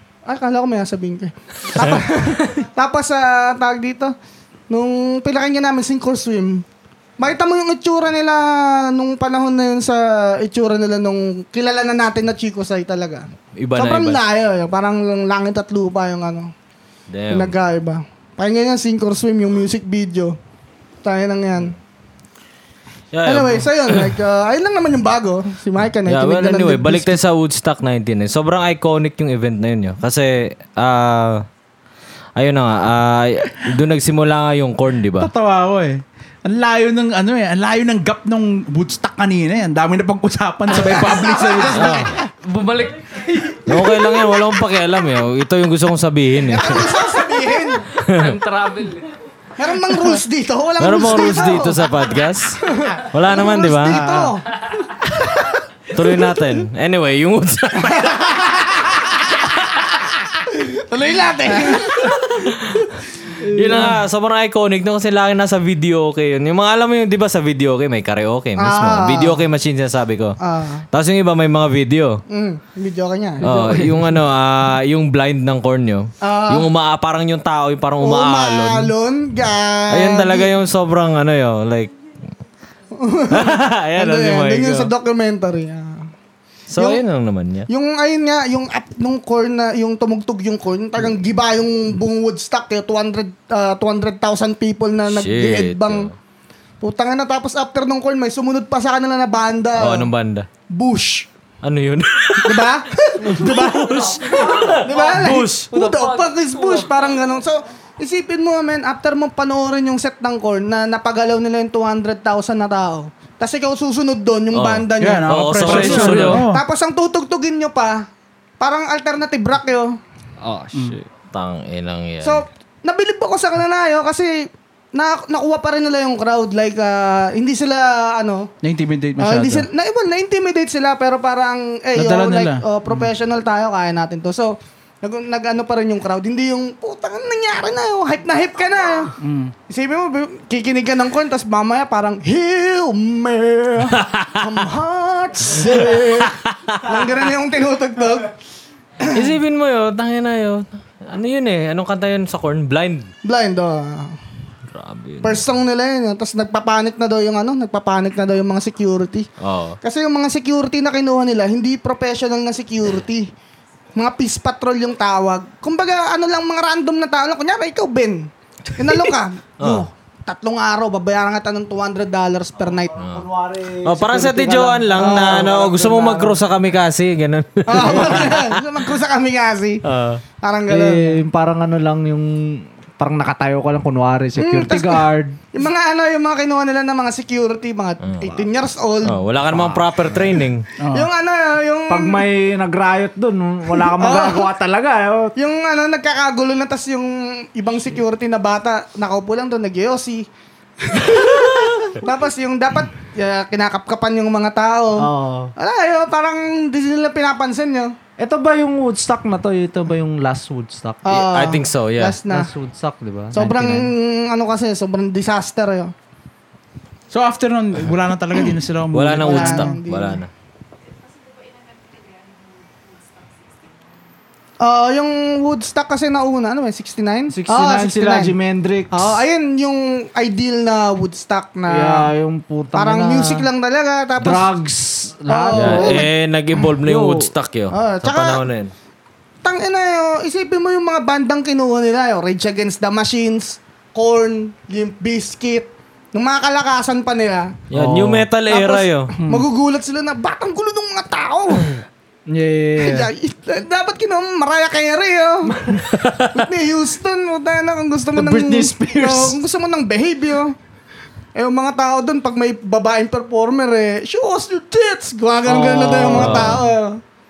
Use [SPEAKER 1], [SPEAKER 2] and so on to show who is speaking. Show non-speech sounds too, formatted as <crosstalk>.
[SPEAKER 1] Ay, kala ko may sasabihin ko. eh. Tapos, tapos sa tag dito, nung pinakinggan namin Sink or Swim, makita mo yung itsura nila nung panahon na yun sa itsura nila nung kilala na natin na Chico Sai talaga.
[SPEAKER 2] Iba na
[SPEAKER 1] Sobrang
[SPEAKER 2] iba.
[SPEAKER 1] layo. eh. Parang lang- langit at lupa yung ano. Yeah.
[SPEAKER 2] Damn.
[SPEAKER 1] Nagkaiba. Pakinggan yan, Sink or Swim, yung music video. Tayo lang yan.
[SPEAKER 2] Yeah,
[SPEAKER 1] Anyway, so yun, like, uh, ayun lang naman yung bago. Si Micah,
[SPEAKER 2] Yeah,
[SPEAKER 1] nakikinig
[SPEAKER 2] well,
[SPEAKER 1] na ng
[SPEAKER 2] anyway,
[SPEAKER 1] Limp
[SPEAKER 2] balik tayo sa Woodstock 19. Eh. Sobrang iconic yung event na yun. Yo. Kasi, ah, ayun na nga, ah, doon nagsimula nga yung corn,
[SPEAKER 1] <laughs>
[SPEAKER 2] di ba?
[SPEAKER 3] <laughs> Tatawa ako eh. Ang layo ng ano eh, ang layo ng gap ng Woodstock kanina eh. Ang dami na pag-usapan sa may
[SPEAKER 1] <laughs>
[SPEAKER 3] public sa Woodstock.
[SPEAKER 4] Bumalik. <laughs>
[SPEAKER 2] Okay lang yan, wala akong pakialam. Yo. Ito yung gusto kong sabihin.
[SPEAKER 1] <laughs>
[SPEAKER 2] Eh.
[SPEAKER 1] Biscuit. Ano gusto ko sabihin?
[SPEAKER 4] Time travel.
[SPEAKER 1] Meron mang rules dito. Walang
[SPEAKER 2] Meron
[SPEAKER 1] rules,
[SPEAKER 2] mga rules dito sa podcast? Wala naman, di ba?
[SPEAKER 1] Dito.
[SPEAKER 2] Tuloy natin. Anyway, yung Woodstock.
[SPEAKER 1] Tuloy natin.
[SPEAKER 2] yun na nga, sobrang iconic no kasi lagi nasa video okay yun. Yung mga alam mo yung, di ba sa video okay, may karaoke mismo.
[SPEAKER 1] Ah.
[SPEAKER 2] Video okay machine sinasabi ko.
[SPEAKER 1] Ah,
[SPEAKER 2] Tapos yung iba may mga video.
[SPEAKER 1] mm, video ka niya.
[SPEAKER 2] Oh, yung ano, ah, yung blind ng cornyo.
[SPEAKER 1] Ah.
[SPEAKER 2] yung uma parang yung tao, yung parang umaalon.
[SPEAKER 1] Umaalon, guys.
[SPEAKER 2] Ayun talaga yung sobrang ano yo, like
[SPEAKER 1] <laughs>
[SPEAKER 2] Ayan,
[SPEAKER 1] Ano
[SPEAKER 2] ano
[SPEAKER 1] yan?
[SPEAKER 2] yung
[SPEAKER 1] Yun yung
[SPEAKER 2] mga
[SPEAKER 1] sa documentary. ah.
[SPEAKER 2] So, yun lang naman niya.
[SPEAKER 1] Yung ayun nga, yung up nung corn na, yung tumugtog yung corn, tagang giba yung buong Woodstock, eh, 200, ah, 200,000 people na nag
[SPEAKER 2] Shit. oh.
[SPEAKER 1] bang Putang na tapos after nung corn, may sumunod pa sa kanila na banda.
[SPEAKER 2] Oh, anong banda?
[SPEAKER 1] Bush.
[SPEAKER 2] Ano yun? <laughs>
[SPEAKER 1] Diba? diba? Bush. diba?
[SPEAKER 2] Bush.
[SPEAKER 1] Who the fuck is Bush? Parang ganun. So, isipin mo, man, after mo panoorin yung set ng Korn na napagalaw nila yung 200,000 na tao. Tapos ikaw susunod doon yung
[SPEAKER 2] Oh.
[SPEAKER 1] banda nyo.
[SPEAKER 3] Yan,
[SPEAKER 2] Oo, sobrang
[SPEAKER 3] nakaka-pressure
[SPEAKER 2] susunod.
[SPEAKER 3] yun.
[SPEAKER 1] Tapos ang tutugtugin nyo pa, parang alternative rock yun.
[SPEAKER 4] Oh, shit.
[SPEAKER 2] Tang ilang yan.
[SPEAKER 1] So, <clears throat> nabilib ako sa kanila yun kasi na, nakuha pa rin nila yung crowd. Like, ah, hindi sila, ano,
[SPEAKER 3] Na-intimidate
[SPEAKER 1] Ah,
[SPEAKER 3] masyado.
[SPEAKER 1] hindi sila, na, well, na-intimidate sila pero parang, eh, yo,
[SPEAKER 3] Nadala
[SPEAKER 1] like,
[SPEAKER 3] nila. Hmm.
[SPEAKER 1] oh, professional tayo, kaya natin to. So, nag, nag-ano pa rin yung crowd. Hindi yung, putang nangyari na, oh, hype na hype ka na.
[SPEAKER 3] Hmm.
[SPEAKER 1] Isipin mo, kikinig ka ng corn, tapos mamaya parang, Heal me, I'm hot sick.
[SPEAKER 3] <laughs>
[SPEAKER 1] Nang ganun yung tinutugtog.
[SPEAKER 2] Isipin mo yo, tangin na yo. Ano yun eh? Anong kanta yun sa corn? Blind.
[SPEAKER 1] Blind, oh.
[SPEAKER 2] Grabe yun.
[SPEAKER 1] First song nila yun, tapos nagpapanik na daw yung ano, nagpapanik na daw yung mga security.
[SPEAKER 2] Oh.
[SPEAKER 1] Kasi yung mga security na kinuha nila, hindi professional na security. Mga peace patrol yung tawag. Kumbaga, ano lang, mga random na tao lang. Kunyari, ikaw, Ben. Inalo ka. oh. Tatlong araw, babayaran ka ng $200 per night. <laughs>
[SPEAKER 2] Oh, parang sa tijoan lang na ano, gusto mo mag-cross sa kami kasi, ganun. <laughs>
[SPEAKER 1] Ah, parang ganun. Magkusa kami kasi.
[SPEAKER 2] Ah.
[SPEAKER 1] Parang gano'n.
[SPEAKER 5] Eh, parang ano lang yung parang nakatayo ka lang kunwari
[SPEAKER 1] Hmm,
[SPEAKER 5] security guard.
[SPEAKER 1] Yung mga ano, yung mga kinuha nila ng mga security, mga 18 years old.
[SPEAKER 2] Oh, wala ka
[SPEAKER 1] Ah.
[SPEAKER 2] namang proper training.
[SPEAKER 1] Yung ano, yung...
[SPEAKER 5] Pag may nag-riot doon, wala
[SPEAKER 1] <laughs> Oh.
[SPEAKER 5] kang magagawa talaga. eh. Oh,
[SPEAKER 1] Yung ano, nagkakagulo na
[SPEAKER 5] <laughs>
[SPEAKER 1] tas yung ibang security na bata, nakaupo lang doon, nag Tapos yung dapat uh, kinakapkapan yung mga tao.
[SPEAKER 5] Oo.
[SPEAKER 1] Wala, yun, parang hindi nila pinapansin yun.
[SPEAKER 5] Ito ba yung Woodstock na to? Ito ba yung last Woodstock?
[SPEAKER 1] Ah,
[SPEAKER 2] I think so, yeah.
[SPEAKER 1] Last na.
[SPEAKER 5] Oh, Last Woodstock, di ba?
[SPEAKER 1] Sobrang, ano kasi, sobrang disaster yun.
[SPEAKER 3] So after nun, wala na talaga din na sila umuwi.
[SPEAKER 2] Wala nang
[SPEAKER 1] Wala
[SPEAKER 2] Woodstock.
[SPEAKER 1] nang-
[SPEAKER 2] Wala na.
[SPEAKER 1] Oo, yung Woodstock kasi nauna, ano ba, 69?
[SPEAKER 5] 69
[SPEAKER 1] Oo,
[SPEAKER 5] sila, Jimi Hendrix.
[SPEAKER 1] Oo, ah, ayun yung ideal na Woodstock na
[SPEAKER 5] yeah, yung putang
[SPEAKER 1] parang
[SPEAKER 5] na.
[SPEAKER 1] music lang talaga. Tapos,
[SPEAKER 5] Drugs. Lahat.
[SPEAKER 2] Yeah.
[SPEAKER 1] Oo.
[SPEAKER 2] Eh, nag-evolve na yung
[SPEAKER 5] Yo.
[SPEAKER 2] Woodstock
[SPEAKER 1] oh
[SPEAKER 2] yun.
[SPEAKER 1] Ah,
[SPEAKER 2] sa
[SPEAKER 1] tsaka-
[SPEAKER 2] panahon na yun.
[SPEAKER 1] tang ina yun, isipin mo yung mga bandang kinuha nila yun. Rage Against the Machines, Korn, Limp Bizkit. Nung mga kalakasan pa nila.
[SPEAKER 2] Yan, new metal era
[SPEAKER 1] Oh. Tapos,
[SPEAKER 5] oh.
[SPEAKER 2] yun.
[SPEAKER 5] Hmm.
[SPEAKER 1] magugulat sila na, ba't ang gulo ng mga tao?
[SPEAKER 5] <laughs> Yeah, yeah, yeah.
[SPEAKER 1] Dapat kinuha Mariah Carey,
[SPEAKER 5] <laughs>
[SPEAKER 1] oh. Whitney Houston, puta na kung gusto mo ng...
[SPEAKER 5] Britney Spears.
[SPEAKER 1] Oh, kung gusto mo ng behavior. oh. Eh, yung mga tao doon, pag may babaeng performer, eh, show us your tits! Gumagano oh. na tayo yung
[SPEAKER 5] Ah.
[SPEAKER 1] mga tao. oh.